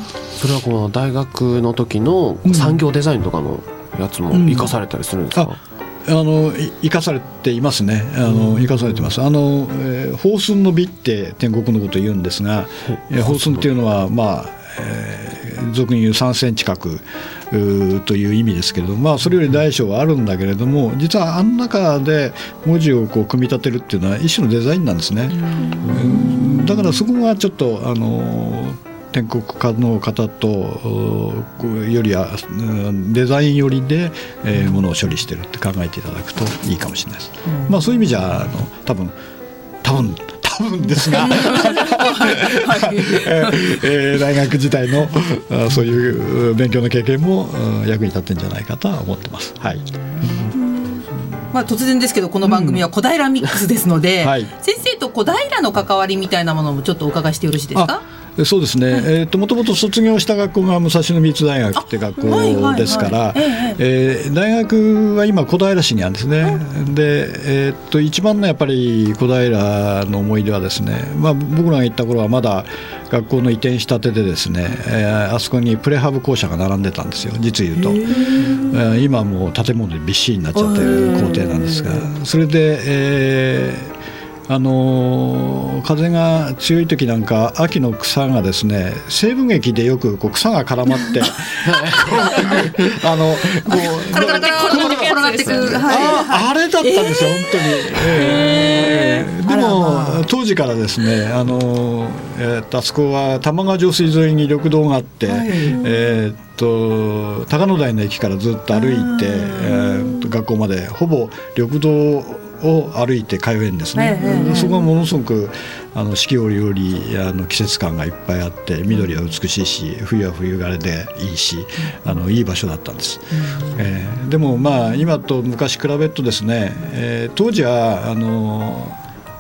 それはこの大学の時の産業デザインとかのやつも生かされたりするんですか、あのい生かされていますね。あの生かされてます。あの、えー、法寸の美って天国のことを言うんですが、えー法寸っていうのはまあ、えー俗に言う3センチ角うーという意味ですけれども、まあそれより大小はあるんだけれども、実はあの中で文字をこう組み立てるっていうのは一種のデザインなんですね。うん。だからそこがちょっとあの天国家の方とよりはうんデザイン寄りで、えーものを処理してるって考えていただくといいかもしれないです。まあそういう意味じゃあの多分多分多分ですが、えーえー大学時代のあそういう勉強の経験もうん役に立ってんじゃないかとは思ってます。はい。まあ、突然ですけどこの番組は小平ミックスですので、はい。先生と小平の関わりみたいなものもちょっとお伺いしてよろしいですか？あそうですね、えー、ともともと卒業した学校が武蔵野美術大学って学はいはいはい。校ですからえ。えー大学は今小平市にあるんですね、で、えー、と一番のやっぱり小平の思い出はですね、まあ、僕らが行った頃はまだ学校の移転したてでですね、えーあそこにプレハブ校舎が並んでたんですよ。実言うと、えー今もう建物でびっしりになっちゃってる校庭なんですがそれで、えーあのー風が強い時なんか秋の草がですね西部劇でよくこう草が絡まって あのこう転がって転がってくはああれだったんですよ、本当に。ええでも当時からですね、あのえーとあそこは玉川上水沿いに緑道があって、えーっと高野台の駅からずっと歩いて、えーっと学校までほぼ緑道を歩いて通えるんですね。そこがものすごくあの四季折々あの季節感がいっぱいあって緑は美しいし冬は冬晴れでいいしあのいい場所だったんです、えーでもまあ今と昔比べるとですね、えー当時はあの